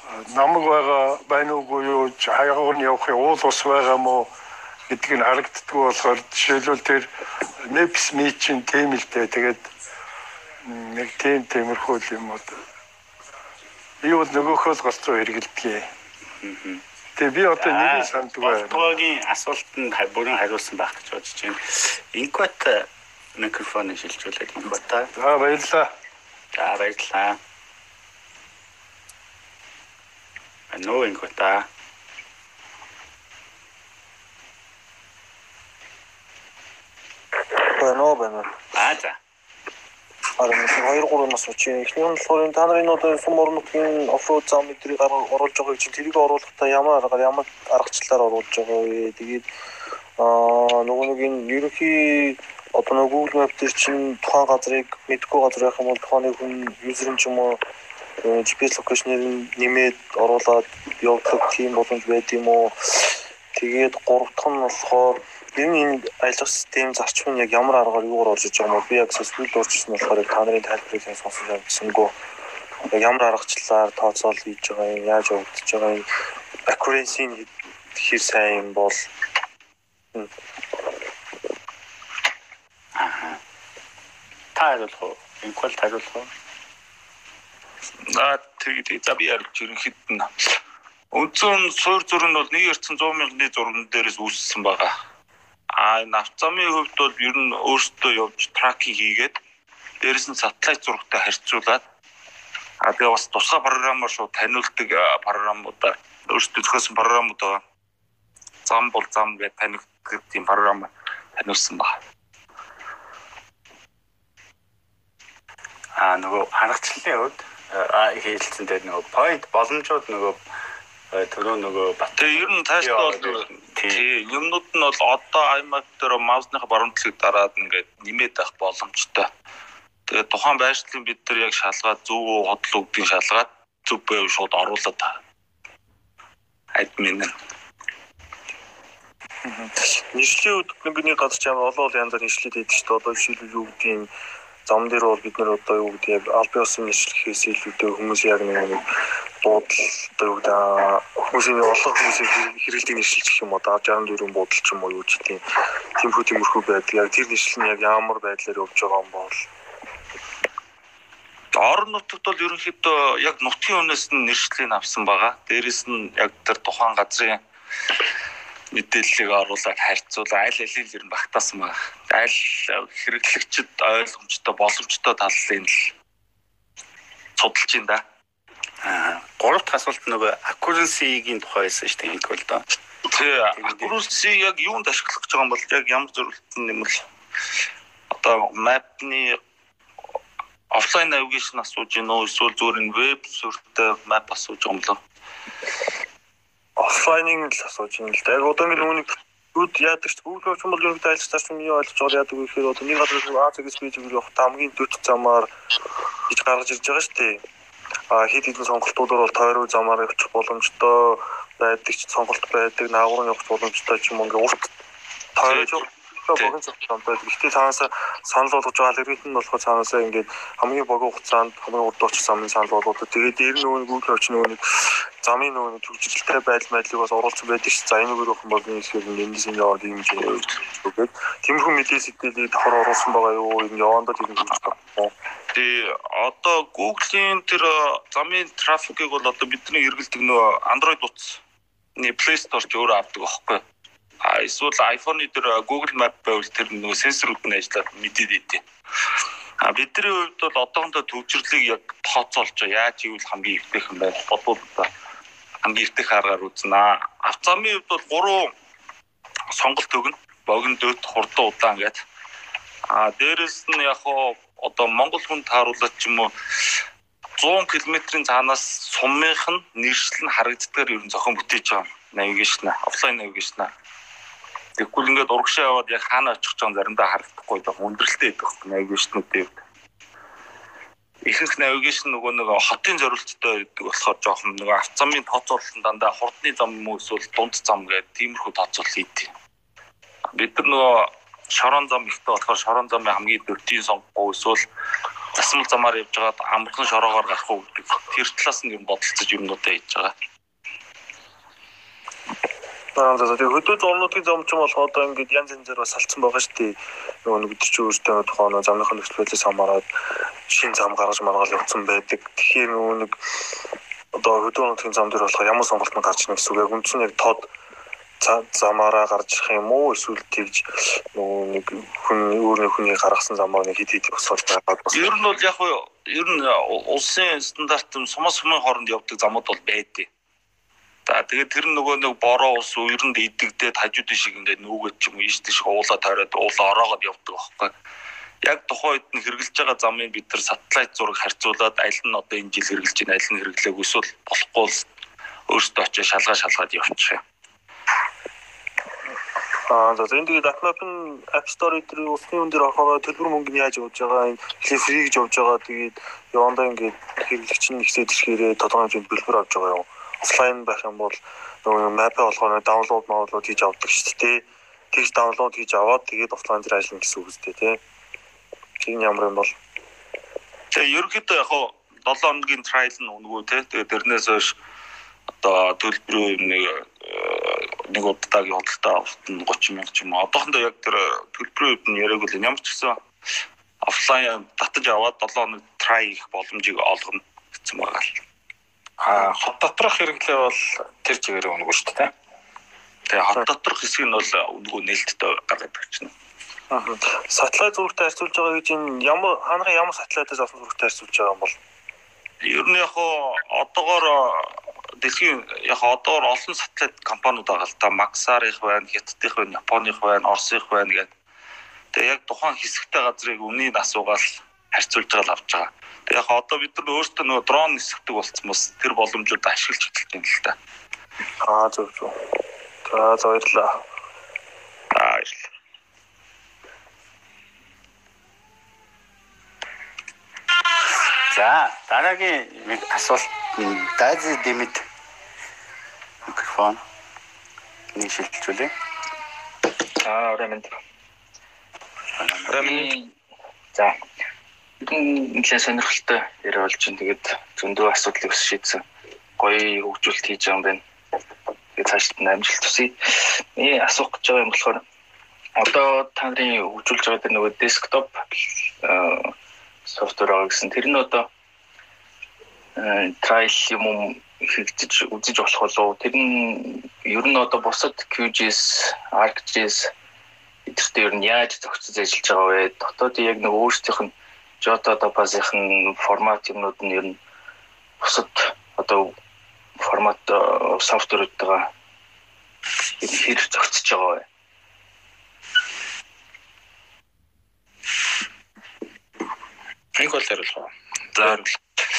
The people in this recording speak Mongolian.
намаг байгаа байна уугүй юу хаягаар нь явах уул ус байгаа мó гэдг нь харагддггүй болохоор жишээлбэл тэр Maps Me чинь тийм л дээ. Тэгээд нэг тийм тиймэрхүү юм уу. Би бол нөгөөхөө л голцоо хэрэгэлдэг. Тэгээ би одоо нэг санддаг байна. Тоогийн асуултанд бүрэн хариулсан байх гэж бодож байна. Инкот микрофоныг шилжүүлээд инкота. За баярлалаа. За баярлалаа. Нөө байна уу байна. Аа за. Нэг 2 3 нас учраас эхний нь болохоор та нарын одоо сум орнотын офроуд зам мэдрийг оруулж байгаа чинь тэрийг оруулахдаа ямар аргаар ямар аргачлалаар оруулж байгаа вэ? Тэгээд аа нөгөө нэг энэ ерөнхий одоо нөгөө Google Map дээр чинь тухайн газрыг мэдгүй газар байх юм бол тухайн хүн юзер ч юм уу GPS локейшнээр нэмээд оруулаад явдаг тийм боломж байд юм уу? Тэгээд гурав дахь нь болохоор ер нь энэ аялал систем зарчим нь яг ямар аргаар юугаар орж иж байгаа юм бэ? Би яг сүлд орчихсон болохоор та нарын тайлбарыг сайн сонсож авсангүй. Яг ямар аргачлалаар тооцоол хийж байгаа юм, яаж явагдаж байгаа юм, accuracy нь хэр сайн юм бол тайлбарлах уу? Инквал тайлбарлах уу? Аа тэгээд за би ярих ерөнхийд нь Үндсэн суур зүр нь бол 1.100 мянганы зурган дээрээс үүссэн байгаа А энэ автомын хувьд бол ер нь өөртөө явж тракинг хийгээд дээрэс нь сателлайт зурагтай харьцуулаад а тэгээ бас тусгай програмаар шууд таниулдаг програмуудаа өөртөө зохиосон програмууд байгаа. Зам бол зам гэж танигддаг тийм програм таниулсан байна. А нөгөө харгачлалын хувьд хэлсэн дээр нөгөө point боломжууд нөгөө түрүү нөгөө Тэгээ ер нь тааштай бол тий юмнууд нь бол одоо iMac дээр маусныхаа баруундлыг дараад ингээд нэмээд байх боломжтой. Тэгээ тухайн байршлыг бид нар яг шалгаад зөв үү хотлоо гэдгийг шалгаад зөв байв шууд оруулаад админ нь Нийслэлийн хөтөлбөрийн газар чам олон янзаар нийслэлд байдаг шүү дээ. Одоо жишээлбэл юу гэдгийг зам дээр бол бид нар одоо юу гэдэг аль биесын нийслэхээс илүүтэй хүмүүс яг нэг буудал гэдэг хүмүүсийн олон хүмүүсийн хэрэглэдэг нийслэл гэх юм одоо 64 буудал ч юм уу юу ч тийм тиймхүү тиймэрхүү байдаг. Яг тэр нийслэл нь яг ямар байдлаар явж байгаа юм бол орон нутагт бол ерөнхийдөө яг нутгийн өмнөөс нь нэршлийг авсан байгаа. Дээрээс нь яг тэр тухайн газрын мэдээллийг оруулаад харьцуулаа аль алийг ер нь багтаасан баг. Аль хэрэглэгчд ойлгомжтой боломжтой талын л судалж байна да. Аа, гурав дахь асуулт нөгөө accuracy-гийн тухай байсан шүү дээ энэ бол доо. Тэгээ accuracy яг юунд ашиглах гэж байгаа юм бол яг ямар зөвлөлтөнд нэмэл одоо map-ны офлайн навигашн асууж гин үү эсвэл зүгээр энэ веб сүртэй map асууж байгаа юм болов офлайныг л асууж байна л да. Яг одоо ингэ нүуник Бүгд яадаг ч Google орчин бол ерөнхийдөө айлчлаач нь юу ойлгож байгаа яадаг вэ гэхээр одоо нэг газар Азигс бийжиг явах хамгийн дөт замаар гэж гаргаж ирж байгаа шүү дээ. Хэд хэдэн сонголтуудаар бол тойроо замаар явчих боломжтой байдаг ч сонголт байдаг, наагур явах боломжтой ч юм ингээ урт тойрож богино хугацаанд байдаг. Гэхдээ цаанаас санал болгож байгаа алгоритм нь болохоор цаанаас ингээд хамгийн богино хугацаанд хамгийн урд очих замын санал болгоод тэгээд дээр нөгөө Google очих нөгөө замын нөгөө төвчөлтэй байдал байдлыг бас оруулсан байдаг ш. За энэ нөгөө хүн бол энэ хэсгээр эндээс энэ яваад юм үгээд тиймэрхүү мэдээ сэтгэлийг давхар оруулсан байгаа юу? Энэ явандаа тийм хийж байгаа. Тэгээ одоо Google-ийн тэр замын трафикийг бол одоо бидний эргэлдэг нөгөө Android утас Play Store ч өөрөө авдаг аахгүй а эсвэл iPhone-ы дээр Google Map байвал тэр нөгөө сенсорууд нь ажиллаад мэдээд идэв. А бидний хувьд бол одоохондоо төвчрлийг яг тооцоолж. Яаж ивэл хамгийн эвдэх юм бэ? Бодвол хамгийн эвдэх аргаар үзнэ. Авцамын хувьд бол гурван сонголт өгнө. Богино дөт хурдан удаан гэдэг. А дээрэс нь яг одоо Монгол хүн тааруулаад ч юм уу 100 км-ийн цаанаас сумынх нь нэршил нь харагддгаар ер нь зохион бүтээж байгаа навигашн офлайн навигашн Тэгвэл ингээд урагшаа яваад яг хаана очих гэж заримдаа харагдахгүй байх өндөрлөлтэй байдаг навигашнуудын хувьд. Ихэнх навигашн нөгөө нэг хотын зориулттай байдаг болохоор жоохон нөгөө автозамын тооцоололт дандаа хурдны зам юм уу эсвэл дунд зам гэдэг тиймэрхүү тооцоолол хийдэг. Бид нар нөгөө шорон зам ихтэй болохоор шорон замын хамгийн дөртийн сонгохгүй эсвэл засмал замаар явж байгаад амархан шороогоор гарах уу гэдэг тэр талаас нь юм бодолцож юмнуудаа хийж байгаа. Аа тэгээ хөдөө зурнуудын зам ч юм бол одоо ингээд янз янзээр бас салцсан байгаа шүү дээ. Нөгөө нэг чи өөртөө тухайн замныхын нөхцөл байдлаас хамаарат шин зам гаргаж маргаал явцсан байдаг. Тэгэхээр нөгөө нэг одоо хөдөө зурнуудын зам дээр болохоор ямар сонголт нь гарч ирнэ гэсэн үг. Яг үндсэн яг тод замаараа гарч ирэх юм уу эсвэл тэгж нөгөө нэг хүн өөрийн хүний гаргасан замаар нэг хит хит босоод байгаад бас ер нь бол яг ер нь улсын стандарт сумас сумын хооронд явдаг замууд бол байдیں۔ За тэгээд тэр нөгөө нэг бороо ус үерэнд идэгдээд хажууд шиг ингээд нүгэд ч юм уу ийш тийш уулаа тойроод уулаа ороогод явдаг байхгүй. Яг тухайн үед нь хэрэгжилж байгаа замыг бид нар сателлайт зураг харьцуулаад аль нь одоо энэ жил хэрэгжилж байна, аль нь хэрэглээг эсвэл болохгүй өөртөө очиж шалгаа шалгаад явчих юм. Аа за энэ тэгээд Atmap-ын App Store дээр усны үн дээр орохоор төлбөр мөнгө нь яаж явж байгаа хэлээ фри гэж явж байгаа тэгээд явандаа ингээд хэрэглэгч нь ихсээд ирэхээр тодорхой хэмжээнд төлбөр авч байгаа юм офлайн байх юм бол нөгөө мапа болгоно даунлууд маунлууд хийж авдаг шүү дээ. Тэгж даунлууд хийж аваад тэгээд офлайн дээр ажиллана гэсэн үг үстэй тий. Тийм ямар юм бол Тэгээ ерөнхийдөө яг хоо 7 хоногийн trial нь өнгөө тий. Тэгээд тэрнээс хойш одоо төлбөрөө нэг нэг удаагийн худалдаа авалтан 30 мянга ч юм уу. Одоохондоо яг тэр төлбөрийн үед нь яриаг үл ямар ч гэсэн офлайн татаж аваад 7 хоног try хийх боломжийг олгоно гэсэн байгаа л. А хот доторх хэрэглээ бол тэр чигээр өнгөө шүү дээ. Тэгээ хот доторх хэсэг нь бол өнгөө нээлттэй гаргаад байна. Аа. Сателлайт зурагтай харьцуулж байгаа гэж энэ ямар хаанхын ямар сателлайтаас авсан зурагтай харьцуулж байгаа юм бол ер нь яг одоогоор дэлхийн яг одоогоор олон сателлайт компаниуд байгаа л та Maxar-их байна, Хятадих байна, Японых байна, Оросых байна гэдэг. Тэгээ яг тухайн хэсэгтэй газрыг өмнөний асуугаал харьцуулж байгаа л авч байгаа. Яг одоо бид нар өөрсдөө нөгөө дрон нисгдэг болсон бас тэр боломжууд ашиглаж эхэлж байна л да. Аа зөв зөв. За баярлалаа. Аа баярлалаа. За дараагийн асуулт Дайзи Димит микрофон нэг шилжүүлээ. Аа, ороймонд. Ороймонд. За нэлээд сонирхолтой яриа болж байна. Тэгээд зөндөө асуудлыг бас шийдсэн. Гоё хөгжүүлэлт хийж байгаа юм байна. Тэгээд цаашд нь амжилт төсөй. Миний асуух гэж байгаа юм болохоор одоо та нарын хөгжүүлж байгаа тэр нөгөө десктоп софтвер байгаа гэсэн тэр нь одоо трайл юм хийгдэж үзэж болох болов тэр нь ер нь одоо бусад QGIS, ArcGIS эдгээрт ер нь яаж зохицож ажиллаж байгаа вэ? Дотоод яг нэг өөрсдийнх нь Jota Topaz-ийн формат юмнууд нь ер нь бусад одоо формат софтверуудтайгаа хэр зохицож байгаа вэ? Энийг бол хариулах уу? За